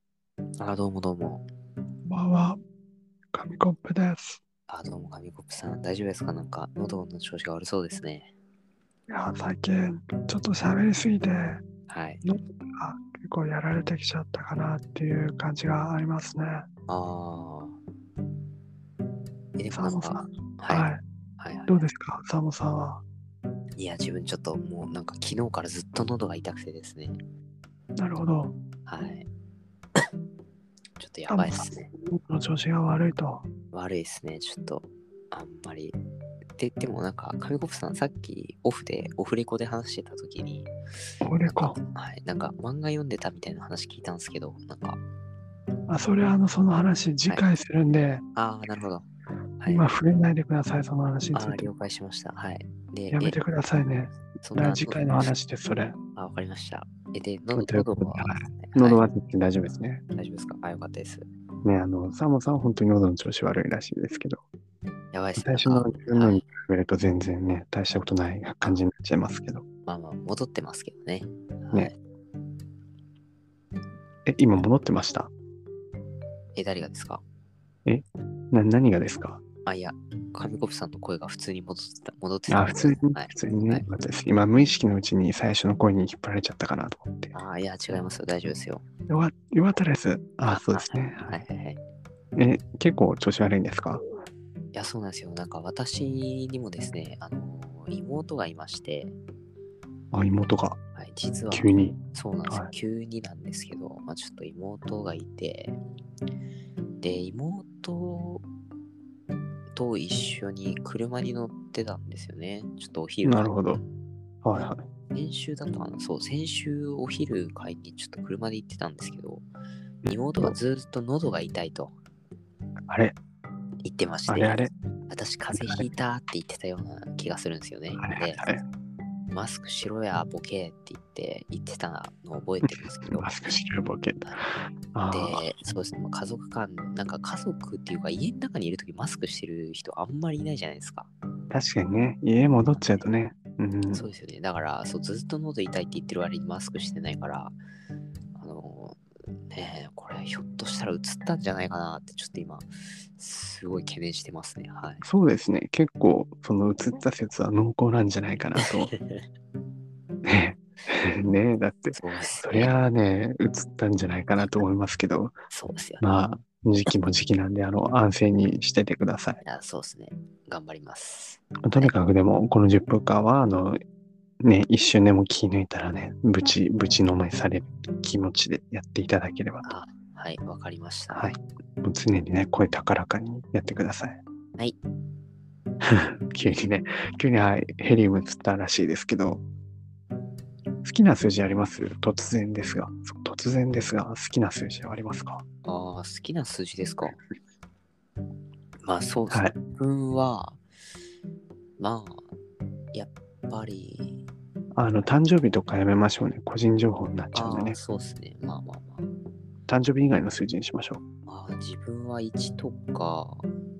あ、どうもどうも。こんばんは。紙コップです。あ、どうも、紙コップさん。大丈夫ですかなんか、喉の調子が悪そうですね。いや、最近、ちょっと喋りすぎて、はい。あ結構やられてきちゃったかなっていう感じがありますね。あー。え、でもサなーんモさんか、はい、は。はいい、はどうですか、サーモさんは。い。いや、自分ちょっともう、なんか、昨日からずっと喉が痛くてですね。なるほど。はい。 ちょっとやばいっすね。僕の調子が悪いと。悪いっすね、ちょっと。あんまり。で、でもなんか、紙コップさん、さっき、オフで、オフレコで話してた時に、オレなんコ。かはい、なんか、漫画読んでたみたいな話聞いたんですけど、なんか、あ、それはあの、その話、次回するんで、あー、なるほど。はい。今触れないでください、その 話につあいーて。了解しました。はい。で、やめてえくださいね。そんな次回の。話です、それ。あ、わかりました。え、で、のという喉ことでは、喉はは全然大丈夫ですね。い、大丈夫ですかあ、よかったです。ね、あの、サーモさんは本当に喉の調子悪いらしいですけど。やばいっす最ね。初なのんか自分のはにい比べると全然ね、大したことない感じになっちゃいますけど。まあまあ、戻ってますけどね。はい、ねえ、今戻ってましたえ、誰がですかな何がですかあ、いや、紙コップさんの声が普通に戻ってた。戻ってたあ、普通に、はい普通にはねい、よかったです今無意識のうちに最初の声に引っ張られちゃったかなと思って。よあ、いや、違いますよ。大丈夫ですよ。かよかったです。あ、そうですね。はいはいはい。いえ、結構調子悪いんですかや、そうなんですよ。なんか、私にもですね、あの、妹がいまして、あ、妹がはい、実は、急に。そうなんですよ、はい急になんですけど、まあ、ちょっと妹がいて、で、妹と一緒に車に乗ってたんですよね。ちょっとお昼。なるほど。。はいはい。先週だったかなそう、先週お昼買いにちょっと車で行ってたんですけど、妹がずっと喉が痛いとあれ、言ってまして、あれあれ、私風邪ひいたって言ってたような気がするんですよね。あれあでれ、あれ、マスクしろや、ボケって言って、言ってたのを覚えてるんですけどマ、スクしてるボケ。あーで、そうですね、まあ家族間、なんか家族っていうか、家の中にいるときマスクしてる人あんまりいないじゃないですか。確かにね、家戻っちゃうとね。うん、そうですよね。だから、そうずっと喉痛いって言ってる割にマスクしてないから、あのねえ、これ、ひょっとしたら映ったんじゃないかなって、ちょっと今、すごい懸念してますね。はい。そうですね、結構、その移った説は濃厚なんじゃないかな と。 ねえねえ、だって、そうですそりね。ゃあね、移ったんじゃないかなと思いますけど、そうですよね。まあ、時期も時期なんで、あの、安静にしててください。いやそうですね。頑張ります。とにかくでも、この10分間は、あの、ね、一瞬でも気抜いたらね、ぶち、ぶちのめされる気持ちでやっていただければと。あ、はい、わかりました。はい。もう常にね、声高らかにやってください。はい。 急にね、急にはいヘリウム移ったらしいですけど、好きな数字あります突然ですが、そう突然ですが、好きな数字はありますかああ、好きな数字ですか。まあそうですはねい。自分は、まあ、やっぱり、あの、誕生日とかやめましょうね。個人情報になっちゃうんあでねあ、。そうですね。まあまあま誕生日以外の数字にしましょう。あ。まあ自分は1とか